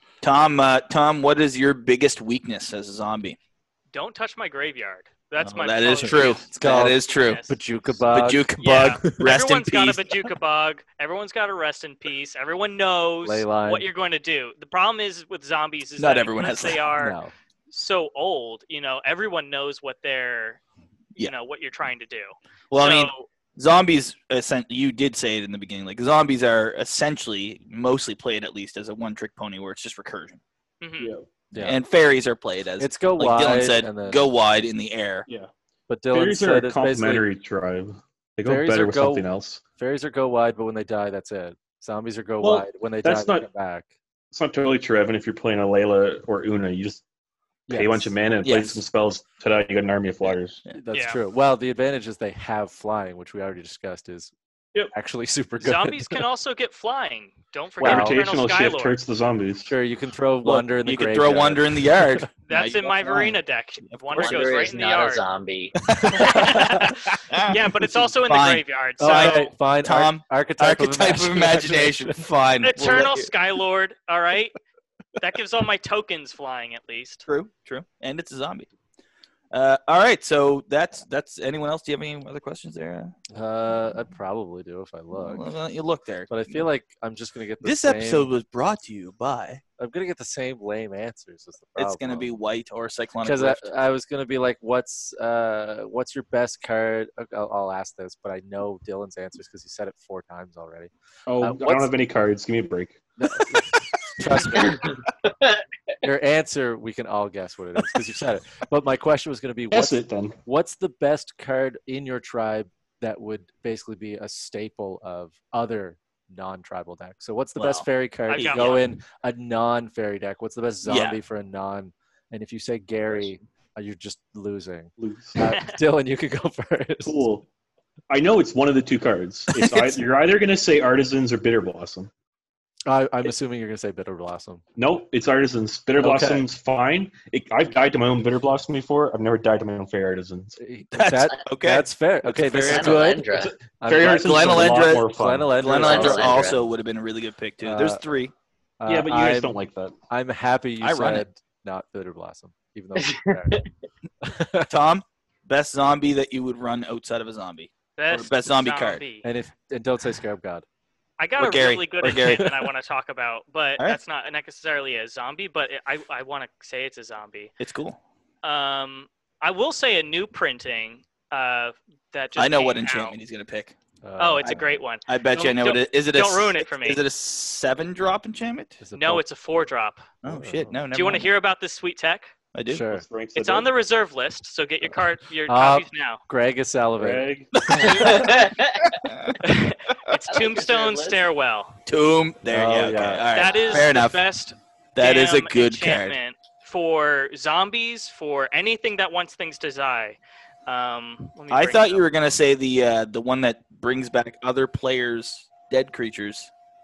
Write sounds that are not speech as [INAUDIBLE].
Tom, uh, Tom, what is your biggest weakness as a zombie? Don't touch my graveyard. That's Oh, my. that is probably true. That biggest- called- is true. Yes. Bajuka bug. Bajuka Yeah. bug. Rest in Everyone's got peace. a bajuka bug. Everyone's got to rest in peace. Everyone knows Ley line. what you're going to do. The problem is with zombies is Not that everyone because has they ley- are No. so old. You know, everyone knows what they're, you Yeah. know, what you're trying to do. Well, I So, mean, zombies essen- you did say it in the beginning like zombies are essentially mostly played at least as a one trick pony where it's just recursion Hmm. [LAUGHS] mhm. Yeah. and fairies are played as it's go like wide. dylan said and then, go wide in the air Yeah. But Dylan Fairies are said a it's basically complementary tribe. They go Fairies better are with go- something else. fairies are go wide, but when they die, that's it. Zombies are go Well, wide. When they die, that's they not- come back. It's not totally true, Evan, if you're playing a Layla or Una, you just pay a bunch of Yes, mana and play Yes. some spells. Ta-da, you got an army of flyers. That's Yeah. true. Well, the advantage is they have flying, which we already discussed is Yep. actually [LAUGHS] super good. zombies can also get flying. Don't forget Wow. Eternal Gravitational shift Skylord. hurts the zombies. Sure, you can throw Look, wonder in the you could throw graveyard. wonder in the [LAUGHS] yard That's Now in my you got flying. Verena deck. Of Wonder course it goes Wonder right is in the not a yard. zombie. [LAUGHS] yeah, but [LAUGHS] it's also in the Fine. Oh, graveyard. So All right, Oh, fine. Tom, archetype, archetype of imagination [LAUGHS] fine we'll let Eternal you- Skylord, [LAUGHS] all right? That gives all my tokens flying at least. true true and it's a zombie Uh, all right, so that's that's. Anyone else? Do you have any other questions there? Uh, I probably do if I look, Um, Well, you look there. but I feel like I'm just gonna get the This same- episode was brought to you by. I'm gonna get the same lame answers. Is the problem. It's going to be white or cyclonic. because I, Rift. I was gonna be like, "What's uh, what's your best card?" Okay, I'll, I'll ask this, but I know Dylan's answers because he said it four times already. Oh, Uh, I don't what's- have any cards. Give me a break. No, trust me, [LAUGHS] your answer we can all guess what it is because you said it. But my question was gonna be, "What's Guess it then. what's the best card in your tribe that would basically be a staple of other non-tribal decks? So what's the best Well, fairy card? I've You got go one. in a non-fairy deck. What's the best Yeah. zombie for a non? And if you say Gary, uh, you're just [LAUGHS] losing. Lose. Uh, Dylan, you could go [LAUGHS] first. Cool. I know it's one of the two cards. It's [LAUGHS] either, you're either going to say Artisans or Bitter Blossom. I, I'm assuming you're gonna say Bitter Blossom. Nope, it's Artisans. Bitter Okay. Blossom's fine. It, I've died to my own Bitter Blossom before. I've never died to my own Fair Artisans. That's- that, okay. that's fair. That's okay, fair this is answer. good. Glenelendra. I'm Fair glad- Artisans is a lot Glenelendra- more fun. Glenelendra is Glenelendra awesome. Glenelendra. also would have been a really good pick too. There's Uh, three. yeah, Uh, but you guys I'm- don't like that. I'm happy you I run said not Bitter Blossom, even though it's fair. Tom, best zombie that you would run outside of a zombie. Best, best zombie card. and if and don't say Scarab God. I got Or a Gary. really good Or Gary. hint that I want to talk about, [LAUGHS] but All right. that's not necessarily a zombie. But it, I I want to say it's a zombie. It's cool. Um, I will say a new printing. Uh, that just I know what came enchantment out. he's going to pick. Uh, Oh, it's a great one. I bet you I Don't- know what it is. It a don't ruin it for me. Is it a seven drop enchantment? No, it's a four drop. Oh shit! No, never Do you want to mind. hear about this sweet tech? I do. [LAUGHS] Sure. What's the ranks It's of on it? the reserve list, so get your card, your Uh, copies [LAUGHS] now. [LAUGHS] Greg is salivating. Greg. [LAUGHS] It's like reserve Tombstone list. Stairwell. Tomb. There. Oh, yeah. Okay. yeah. All right. That is fair enough. the best That is a damn good card. enchantment for zombies, for anything that wants things to die. Um, let me I bring thought it you up. were gonna say the uh, the one that brings back other players' dead creatures